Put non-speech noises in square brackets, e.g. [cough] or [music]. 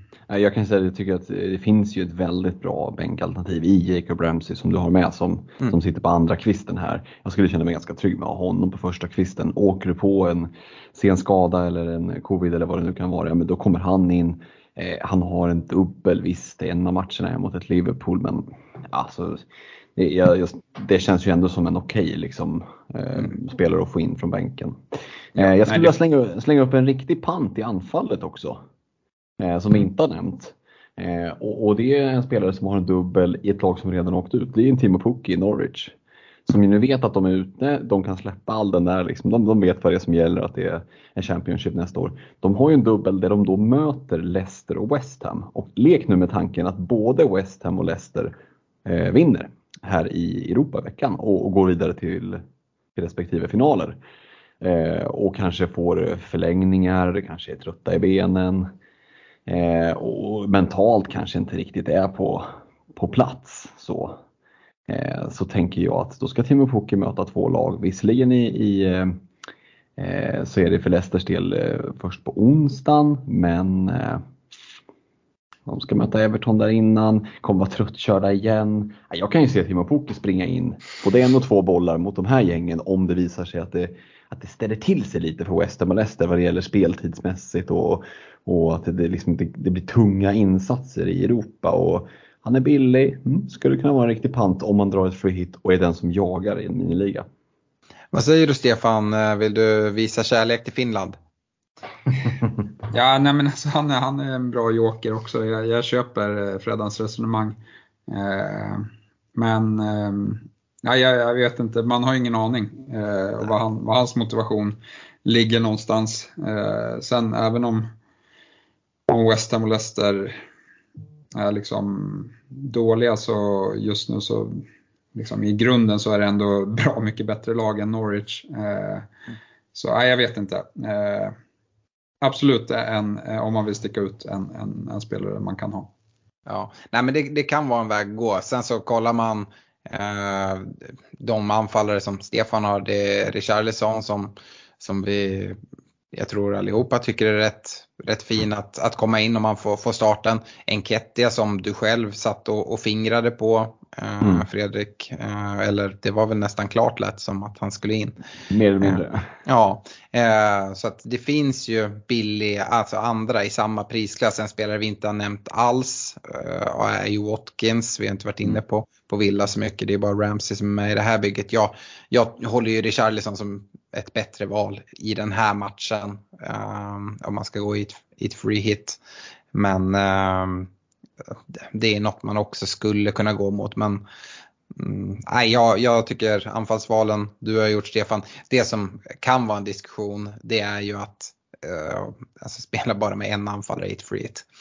Jag kan säga att jag tycker att det finns ju ett väldigt bra bänkalternativ i Jacob Ramsey som du har med som, mm. som sitter på andra kvisten här. Jag skulle känna mig ganska trygg med att ha honom på första kvisten. Åker du på en sen skada eller en covid eller vad det nu kan vara, ja, men då kommer han in. Eh, han har en dubbel, visst en av matcherna är mot ett Liverpool men alltså, det, jag, det känns ju ändå som en okej okay, liksom, eh, mm. spelare att få in från bänken. Eh, jag skulle vilja slänga, slänga upp en riktig pant i anfallet också eh, Eh, som vi inte har nämnt. Eh, och, och, det är en spelare som har en dubbel i ett lag som redan åkt ut. Det är en Timo Pukki i Norwich. Som ju nu vet att de är ute, de kan släppa all den där, liksom, de, de vet vad det är som gäller, att det är en Championship nästa år. De har ju en dubbel där de då möter Leicester och West Ham. Och lek nu med tanken att både West Ham och Leicester eh, vinner här i Europa veckan och, och går vidare till, till respektive finaler. Eh, och kanske får förlängningar, kanske är trötta i benen eh, och mentalt kanske inte riktigt är på, på plats. Så, eh, så tänker jag att då ska Timo Pukki möta två lag. Visserligen i, i eh, eh, så är det för Leicesters del eh, först på onsdagen men eh, de ska möta Everton där innan, kommer vara tröttkörda igen. Jag kan ju se Timo Pukki springa in både en och två bollar mot de här gängen om det visar sig att det, att det ställer till sig lite för West Ham och Leicester vad det gäller speltidsmässigt och, och att det, liksom, det, det, blir tunga insatser i Europa. Och han är billig, mm, skulle kunna vara en riktig pant om man drar ett free hit och är den som jagar i en miniliga. Vad säger du Stefan, vill du visa kärlek till Finland? [laughs] ja, nej men alltså, han, är, han är en bra joker också. Jag, jag köper eh, Freddans resonemang. Eh, men eh, ja, jag, jag, vet inte, man har ingen aning eh, vad, han, vad hans motivation ligger någonstans. Eh, sen även om, om West Ham och Leicester är liksom dåliga så just nu så liksom, i grunden så är det ändå [laughs] bra mycket bättre lag än Norwich. Eh, så nej, jag vet inte. Eh, absolut en, eh, om man vill sticka ut en, en, en, spelare man kan ha. Ja, nej men det, det kan vara en väg att gå. Sen så kollar man eh, de anfallare som Stefan har. Det är Richarlison som, som vi, jag tror allihopa tycker är rätt, rätt fin att, att komma in om man får, får starten. Enketia som du själv satt och, och fingrade på Eh, mm. Fredrik. Eh, eller det var väl nästan klart lätt som att han skulle in. Mer eller mindre. Eh, ja, så att det finns ju billiga, alltså andra i samma prisklass. En spelare vi inte har nämnt alls är ju Watkins. Vi har inte varit inne på, på Villa så mycket. Det är bara Ramsey som är med i det här bygget. Jag, jag håller ju Richarlison som ett bättre val i den här matchen. Ehm, om man ska gå i ett, i ett free hit. Men ehm, det är något man också skulle kunna gå mot. Men mm, nej, jag, jag tycker anfallsvalen du har gjort Stefan, det som kan vara en diskussion det är ju att uh, alltså spela bara med en anfallare i ett free hit.